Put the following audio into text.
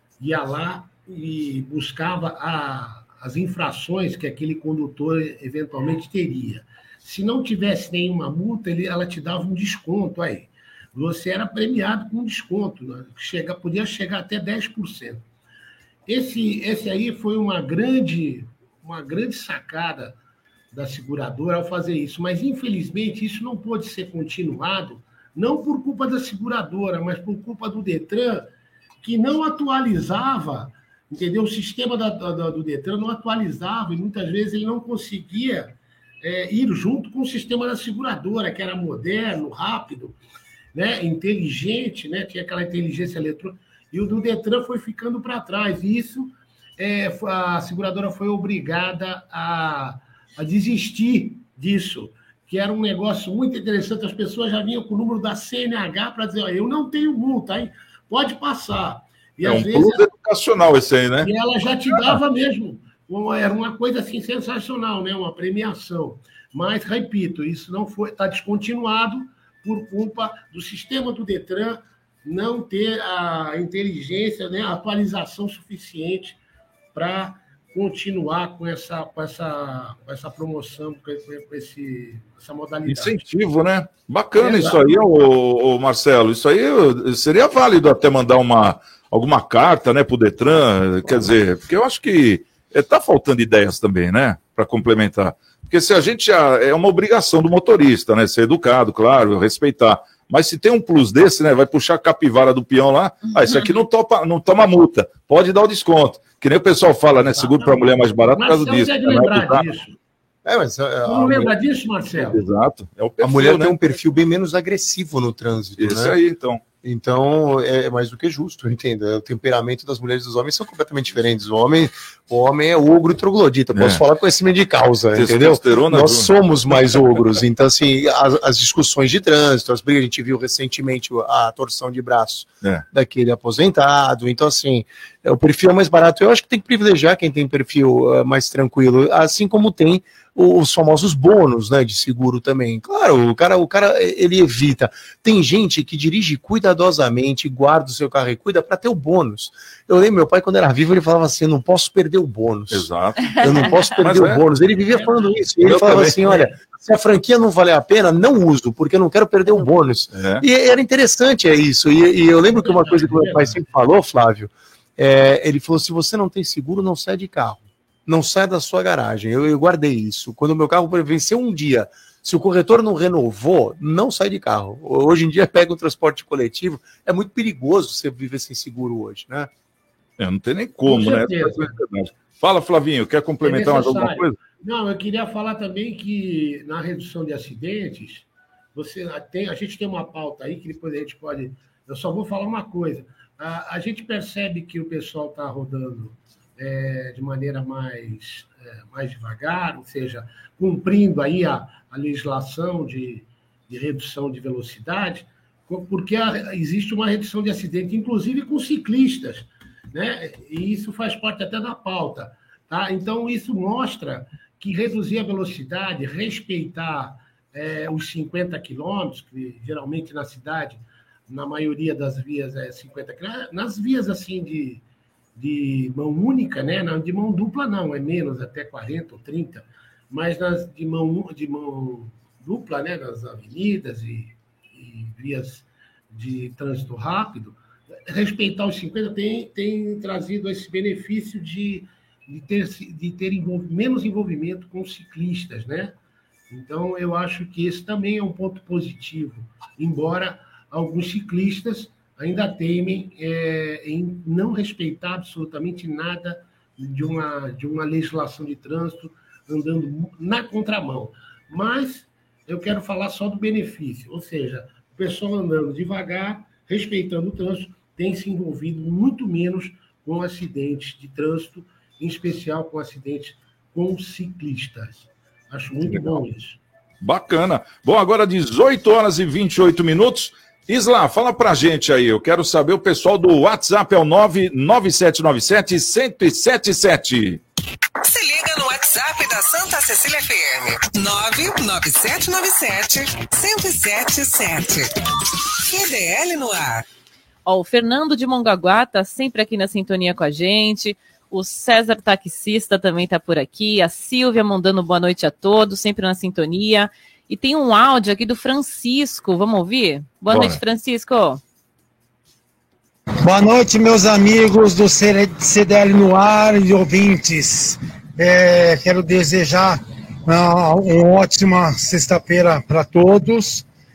ia lá e buscava a- as infrações que aquele condutor eventualmente teria. Se não tivesse nenhuma multa, ele, ela te dava um desconto aí. Você era premiado com um desconto, né? Chega, podia chegar até 10%. Esse, esse aí foi uma grande, uma grande sacada da seguradora ao fazer isso, mas infelizmente isso não pôde ser continuado, não por culpa da seguradora, mas por culpa do Detran, que não atualizava, entendeu? O sistema da- da- do Detran não atualizava e muitas vezes ele não conseguia é, ir junto com o sistema da seguradora, que era moderno, rápido, né? inteligente, né? tinha aquela inteligência eletrônica, e o do Detran foi ficando para trás. E isso é, a seguradora foi obrigada a, a desistir disso, que era um negócio muito interessante. As pessoas já vinham com o número da CNH para dizer: "Ó, eu não tenho multa, hein? pode passar. E É às um vezes plus educacional esse aí, né? e ela já te dava mesmo. uma- Era uma coisa assim sensacional, né? Uma premiação. Mas, repito, isso não foi, está descontinuado por culpa do sistema do Detran não ter a inteligência, né, a atualização suficiente para continuar com essa, com essa, com essa promoção, com esse- com esse, essa modalidade. Incentivo, né? Bacana Exato. isso aí, ô, ô, Marcelo. Isso aí seria válido até mandar uma, alguma carta né, para o Detran. Quer dizer, porque eu acho que está faltando ideias também, né? Para complementar. Porque se a gente. É uma obrigação do motorista, né? Ser educado, claro, respeitar. Mas se tem um plus desse, né? Vai puxar a capivara do peão lá. Ah, isso aqui não, topa, não toma multa. Pode dar o desconto. Que nem o pessoal fala, né? Seguro para mulher mais barato por causa disso. deve né? lembrar disso. É, mas a, Tu a não mulher, lembra disso, Marcelo? Exato. É o a perfil, mulher né? tem um perfil bem menos agressivo no trânsito, Esse né? aí, então. Então, é mais do que justo, eu entendo. O temperamento das mulheres e dos homens são completamente diferentes. O homem, o homem é ogro e troglodita, posso É. falar conhecimento de causa, entendeu? Nós somos mais ogros. Então, assim, as, as discussões de trânsito, as brigas, a gente viu recentemente a torção de braço É. daquele aposentado. Então, assim, é, o perfil é mais barato. Eu acho que tem que privilegiar quem tem perfil eh, mais tranquilo, assim como tem os famosos bônus, né, de seguro também. Claro, o cara, o cara ele evita. Tem gente que dirige cuidadosamente, guarda o seu carro e cuida para ter o bônus. Eu lembro meu pai quando era vivo ele falava assim, eu não posso perder o bônus. Exato. Eu não posso Mas perder é. o bônus. Ele vivia falando isso. Ele Eu falava também. assim, olha, se a franquia não valer a pena, não uso, porque eu não quero perder o bônus. É. E era interessante é isso. E, e eu lembro que uma coisa que meu pai sempre falou, Flávio, é, ele falou: se você não tem seguro, não sai de carro. Não sai da sua garagem. Eu, eu guardei isso. Quando o meu carro venceu um dia, se o corretor não renovou, não sai de carro. Hoje em dia, pega o transporte coletivo. É muito perigoso você viver sem seguro hoje, né? É, não tem nem como, Com né? Fala, Flavinho, quer complementar mais alguma coisa? Não, eu queria falar também que na redução de acidentes, você tem, a gente tem uma pauta aí que depois a gente pode. Eu só vou falar uma coisa. A, a gente percebe que o pessoal está rodando é, de maneira mais, é, mais devagar, ou seja, cumprindo aí a, a legislação de, de redução de velocidade, porque a- existe uma redução de acidente, inclusive com ciclistas, né? E isso faz parte até da pauta, tá? Então isso mostra que reduzir a velocidade, respeitar é, os 50 quilômetros, que geralmente na cidade, na maioria das vias é 50 quilômetros, nas vias assim de, de mão única, né? De mão dupla não, é menos, até 40 ou 30, mas nas de mão, de mão dupla, né? Nas avenidas e, e vias de trânsito rápido, respeitar os 50 tem, tem trazido esse benefício de, de ter, de ter envolv- menos envolvimento com ciclistas, né? Então, eu acho que esse também é um ponto positivo, embora alguns ciclistas ainda temem é, em não respeitar absolutamente nada de uma, de uma legislação de trânsito andando na contramão. Mas eu quero falar só do benefício, ou seja, o pessoal andando devagar, respeitando o trânsito, tem se envolvido muito menos com acidentes de trânsito, em especial com acidentes com ciclistas. Acho muito bom isso. Bacana. Bom, agora 18 horas e 28 minutos. Isla, fala pra gente aí. Eu quero saber o pessoal do WhatsApp é o 99797 1077. Se liga no WhatsApp da Santa Cecília FM. 99797 1077. QDL no ar. Ó, o Fernando de Mongaguá tá sempre aqui na sintonia com a gente. O César Taxista também tá por aqui. A Silvia mandando boa noite a todos, sempre na sintonia. E tem um áudio aqui do Francisco. Vamos ouvir? Boa Bora. noite, Francisco. Boa noite, meus amigos do CDL no ar e ouvintes. É, quero desejar ah, uma ótima sexta-feira para todos.